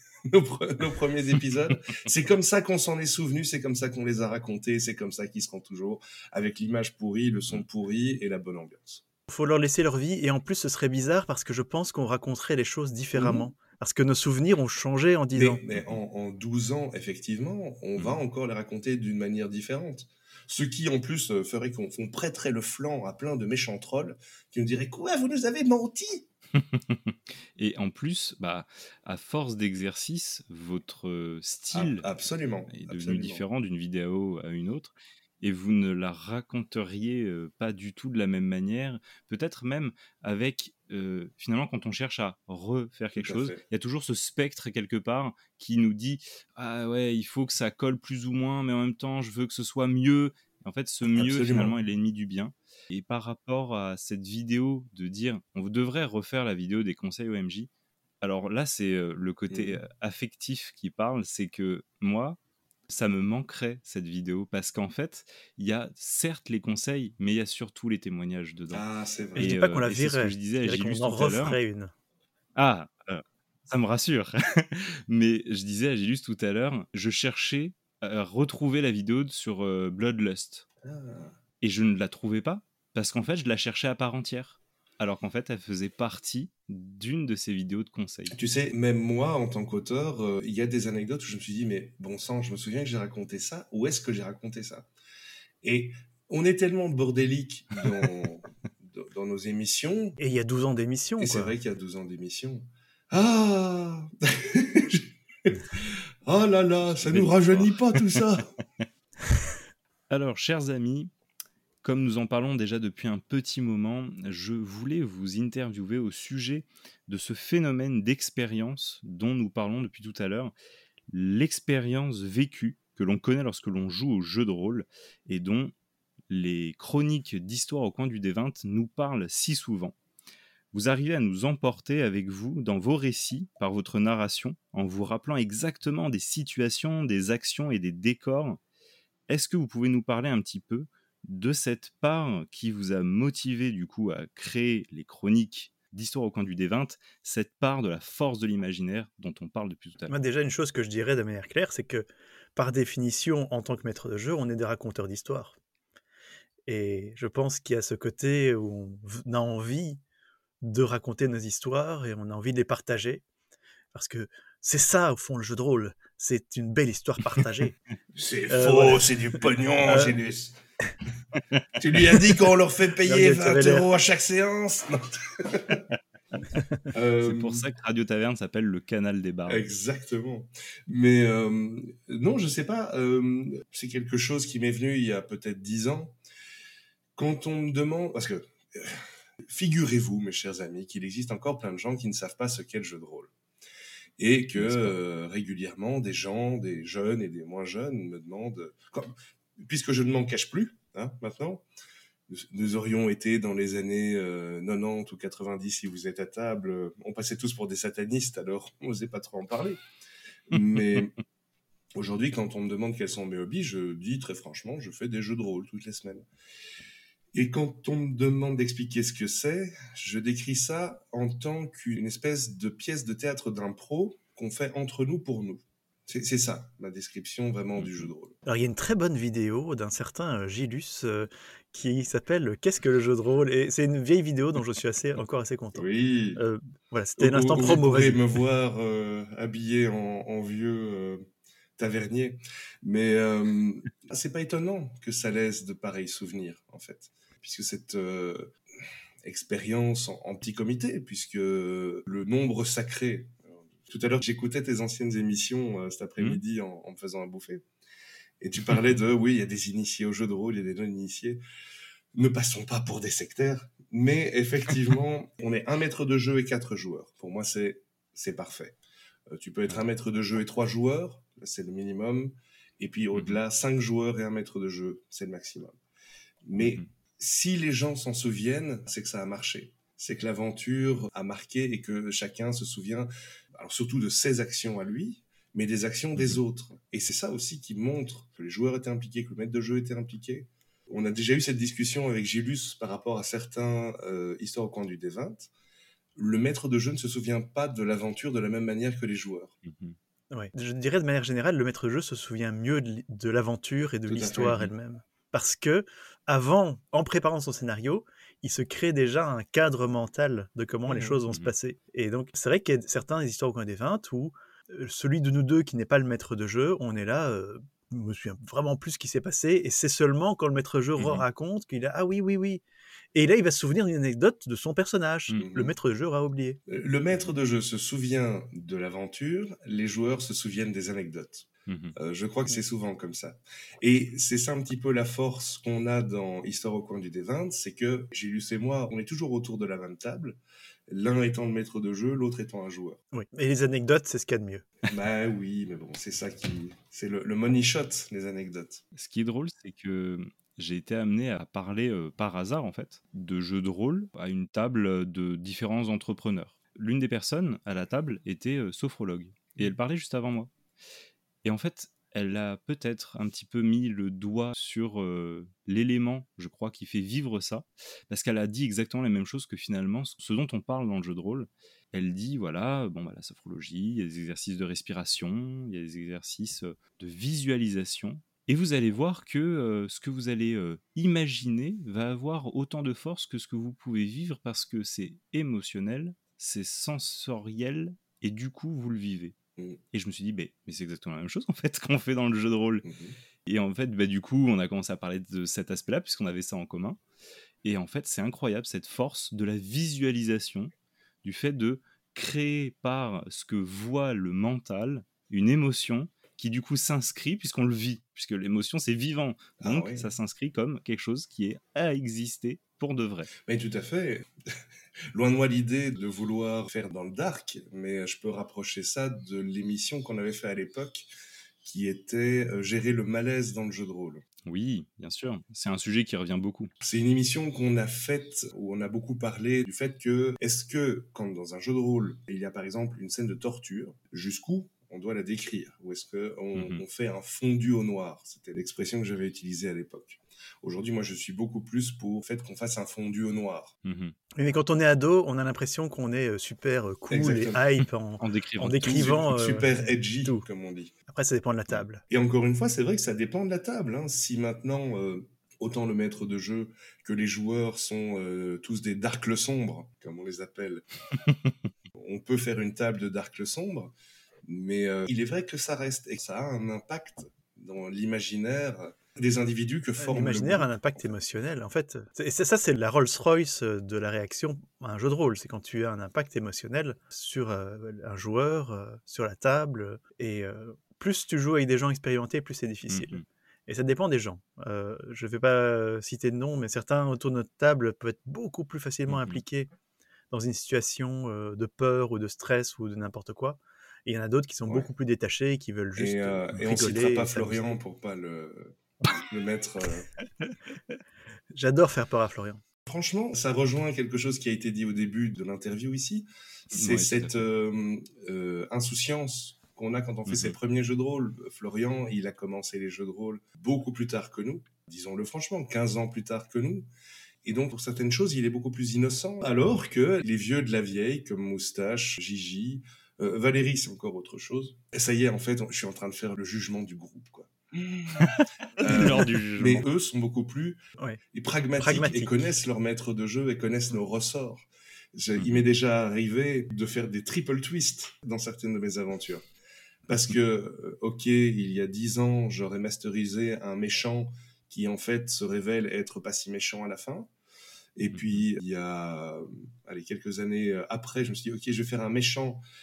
nos, pre- nos premiers épisodes. c'est comme ça qu'on s'en est souvenu, c'est comme ça qu'on les a racontés, c'est comme ça qu'ils seront toujours, avec l'image pourrie, le son pourri et la bonne ambiance. faut leur laisser leur vie. Et en plus, ce serait bizarre parce que je pense qu'on raconterait les choses différemment. Parce que nos souvenirs ont changé en 10 Mais, ans. mais en, en 12 ans, effectivement, on va encore les raconter d'une manière différente. Ce qui, en plus, euh, ferait qu'on on prêterait le flanc à plein de méchants trolls qui nous diraient Quoi, vous nous avez menti Et en plus, bah, à force d'exercice, votre euh, style Ah, Absolument. est devenu absolument. différent d'une vidéo à une autre. Et vous ne la raconteriez pas du tout de la même manière, peut-être même avec finalement quand on cherche à refaire quelque chose, il y a toujours ce spectre quelque part qui nous dit ah ouais il faut que ça colle plus ou moins, mais en même temps je veux que ce soit mieux. En fait, ce mieux finalement est l'ennemi du bien. Et par rapport à cette vidéo de dire on devrait refaire la vidéo des conseils OMJ, alors là c'est le côté mmh. affectif qui parle, c'est que moi ça me manquerait cette vidéo parce qu'en fait, il y a certes les conseils, mais il y a surtout les témoignages dedans. Ah, c'est vrai. Et je dis pas qu'on la virait. je disais, qu'on en referait une. Ah, euh, ça me rassure. mais je disais à Gilus tout à l'heure, je cherchais à retrouver la vidéo sur euh, Bloodlust. Ah. Et je ne la trouvais pas parce qu'en fait, je la cherchais à part entière alors qu'en fait, elle faisait partie d'une de ces vidéos de conseils. Tu sais, même moi, en tant qu'auteur, euh, il y a des anecdotes où je me suis dit, mais bon sang, je me souviens que j'ai raconté ça, où est-ce que j'ai raconté ça? Et on est tellement bordélique dans, nos émissions. Et il y a 12 ans d'émission. Et c'est vrai qu'il y a 12 ans d'émission. Ah Oh là là, ça ne nous rajeunit pas tout ça Alors, chers amis, comme nous en parlons déjà depuis un petit moment, je voulais vous interviewer au sujet de ce phénomène d'expérience dont nous parlons depuis tout à l'heure, l'expérience vécue que l'on connaît lorsque l'on joue au jeu de rôle et dont les chroniques d'histoire au coin du D20 nous parlent si souvent. Vous arrivez à nous emporter avec vous dans vos récits par votre narration en vous rappelant exactement des situations, des actions et des décors. Est-ce que vous pouvez nous parler un petit peu de cette part qui vous a motivé du coup à créer les chroniques d'Histoire au coin du D20, cette part de la force de l'imaginaire dont on parle depuis tout à l'heure. déjà, une chose que je dirais de manière claire, c'est que par définition, en tant que maître de jeu, on est des raconteurs d'histoire. Et je pense qu'il y a ce côté où on a envie de raconter nos histoires et on a envie de les partager. Parce que c'est ça, au fond, le jeu de rôle. C'est une belle histoire partagée. c'est euh, faux, c'est du pognon, euh, tu lui as dit qu'on leur fait payer 20 euros à chaque séance euh, C'est pour ça que Radio Taverne s'appelle le canal des bars. Exactement. Mais euh, non, je sais pas. Euh, c'est quelque chose qui m'est venu il y a peut-être 10 ans. Quand on me demande... Parce que figurez-vous, mes chers amis, qu'il existe encore plein de gens qui ne savent pas ce qu'est le jeu de rôle. Et que régulièrement, des gens, des jeunes et des moins jeunes me demandent puisque je ne m'en cache plus, hein, maintenant, nous, aurions été dans les années 90 euh, ou 90, si vous êtes à table, on passait tous pour des satanistes, alors on n'osait pas trop en parler. Mais aujourd'hui, quand on me demande quels sont mes hobbies, je dis très franchement, je fais des jeux de rôle toutes les semaines. Et quand on me demande d'expliquer ce que c'est, je décris ça en tant qu'une espèce de pièce de théâtre d'impro qu'on fait entre nous pour nous. C'est ça, ma description vraiment du jeu de rôle. Alors, il y a une très bonne vidéo d'un certain euh, Gilus euh, qui s'appelle Qu'est-ce que le jeu de rôle? Et c'est une vieille vidéo dont je suis assez, encore assez content. Oui. Euh, voilà, c'était l'instant promo. Vous pourrez me voir habillé en, vieux tavernier. Mais c'est pas étonnant que ça laisse de pareils souvenirs, en fait. Puisque cette expérience en, petit comité, puisque le nombre sacré tout à l'heure, j'écoutais tes anciennes émissions euh, cet après-midi mmh. en, me faisant un bouffer. Et tu parlais de, oui, il y a des initiés au jeu de rôle, il y a des non-initiés. Ne passons pas pour des sectaires. Mais effectivement, on est un maître de jeu et quatre joueurs. Pour moi, c'est, c'est parfait. Euh, tu peux être un maître de jeu et trois joueurs, c'est le minimum. Et puis au-delà, mmh. cinq joueurs et un maître de jeu, c'est le maximum. Mais mmh. si les gens s'en souviennent, c'est que ça a marché. C'est que l'aventure a marqué et que chacun se souvient alors surtout de ses actions à lui, mais des actions des mhm. autres. Et c'est ça aussi qui montre que les joueurs étaient impliqués, que le maître de jeu était impliqué. On a déjà eu cette discussion avec Gilus par rapport à certains euh, histoires au coin du D20. Le maître de jeu ne se souvient pas de l'aventure de la même manière que les joueurs. Mhm. Je dirais de manière générale, le maître de jeu se souvient mieux de l'aventure et de l'histoire elle-même. Parce que, avant, en préparant son scénario, il se crée déjà un cadre mental de comment les mmh, choses vont se mmh. passer. Et donc, c'est vrai qu'il y a certains histoires au coin des 20 où euh, celui de nous deux qui n'est pas le maître de jeu, on est là, euh, je me souviens vraiment plus ce qui s'est passé, et c'est seulement quand le maître de jeu mmh raconte qu'il a Ah oui, oui, oui. Et là, il va se souvenir d'une anecdote de son personnage. Le maître de jeu aura oublié. Le maître de jeu se souvient de l'aventure, les joueurs se souviennent des anecdotes. Mhm. Euh, je crois que c'est souvent comme ça. Et c'est ça un petit peu la force qu'on a dans Histoire au coin du D20, c'est que Gilles et moi, on est toujours autour de la même table, l'un étant le maître de jeu, l'autre étant un joueur. Oui. Et les anecdotes, c'est ce qu'il y a de mieux. bah oui, mais bon, c'est ça qui... C'est le, le money shot, les anecdotes. Ce qui est drôle, c'est que j'ai été amené à parler euh, par hasard, en fait, de jeux de rôle à une table de différents entrepreneurs. L'une des personnes à la table était euh, sophrologue, et elle parlait juste avant moi. Et en fait, elle a peut-être un petit peu mis le doigt sur euh, l'élément, je crois, qui fait vivre ça, parce qu'elle a dit exactement la même chose que finalement ce dont on parle dans le jeu de rôle. Elle dit voilà, bon, bah, la sophrologie, il y a des exercices de respiration, il y a des exercices euh, de visualisation. Et vous allez voir que euh, ce que vous allez imaginer va avoir autant de force que ce que vous pouvez vivre parce que c'est émotionnel, c'est sensoriel, et du coup, vous le vivez. Mm. Et je me suis dit, mais, mais c'est exactement la même chose en fait qu'on fait dans le jeu de rôle. Mhm. Et en fait, bah, du coup, on a commencé à parler de cet aspect-là, puisqu'on avait ça en commun. Et en fait, c'est incroyable, cette force de la visualisation, du fait de créer par ce que voit le mental une émotion qui du coup s'inscrit, puisqu'on le vit, puisque l'émotion c'est vivant. Ah Donc oui. ça s'inscrit comme quelque chose qui est à exister pour de vrai. Mais tout à fait. Loin de moi l'idée de vouloir faire dans le dark, mais je peux rapprocher ça de l'émission qu'on avait fait à l'époque, qui était euh, gérer le malaise dans le jeu de rôle. Oui, bien sûr. C'est un sujet qui revient beaucoup. C'est une émission qu'on a faite où on a beaucoup parlé du fait que est-ce que quand dans un jeu de rôle il y a par exemple une scène de torture, jusqu'où on doit la décrire? Ou est-ce qu'on Mhm. on fait un fondu au noir? C'était l'expression que j'avais utilisée à l'époque. Aujourd'hui, moi, je suis beaucoup plus pour le fait qu'on fasse un fondu au noir. Mhm. Mais quand on est ado, on a l'impression qu'on est euh, super euh, cool Exactement. et hype. en- En décrivant. En tout. décrivant, euh, Super edgy, tout. comme on dit. Après, ça dépend de la table. Et encore une fois, c'est vrai que ça dépend de la table. hein. Si maintenant, euh, autant le maître de jeu que les joueurs sont euh, tous des dark sombres, comme on les appelle, on peut faire une table de dark sombre, mais euh, il est vrai que ça reste et que ça a un impact dans l'imaginaire des individus que forme L'imaginaire a un impact émotionnel, en fait. Et c'est- ça, c'est la Rolls-Royce de la réaction à un jeu de rôle. C'est quand tu as un impact émotionnel sur euh, un joueur, euh, sur la table. Et euh, plus tu joues avec des gens expérimentés, plus c'est difficile. Mhm. Et ça dépend des gens. Euh, je ne vais pas euh, citer de nom, mais certains autour de notre table peuvent être beaucoup plus facilement Mhm. impliqués dans une situation euh, de peur ou de stress ou de n'importe quoi. Et il y en a d'autres qui sont Ouais. beaucoup plus détachés et qui veulent juste Et, euh, euh, et on rigoler. citera pas. Florian pour pas le, le mettre. euh, J'adore faire peur à Florian. Franchement, ça rejoint quelque chose qui a été dit au début de l'interview ici. C'est cette euh, euh, insouciance qu'on a quand on fait Mhm. ses premiers jeux de rôle. Florian, il a commencé les jeux de rôle beaucoup plus tard que nous, disons-le franchement, 15 ans plus tard que nous. Et donc, pour certaines choses, il est beaucoup plus innocent. Alors que les vieux de la vieille, comme Moustache, Gigi, euh, Valérie, c'est encore autre chose. Et ça y est, en fait, je suis en train de faire le jugement du groupe, quoi. Euh, Lors du jugement. mais eux sont beaucoup plus Ouais. pragmatiques, et connaissent leur maître de jeu et connaissent nos ressorts. Je- Mhm. Il m'est déjà arrivé de faire des triple twists dans certaines de mes aventures. Parce que, euh, ok, il y a dix ans, j'aurais masterisé un méchant qui en fait se révèle être pas si méchant à la fin. Et Mhm. puis, il y a euh, allez, quelques années après, je me suis dit, ok, je vais faire un méchant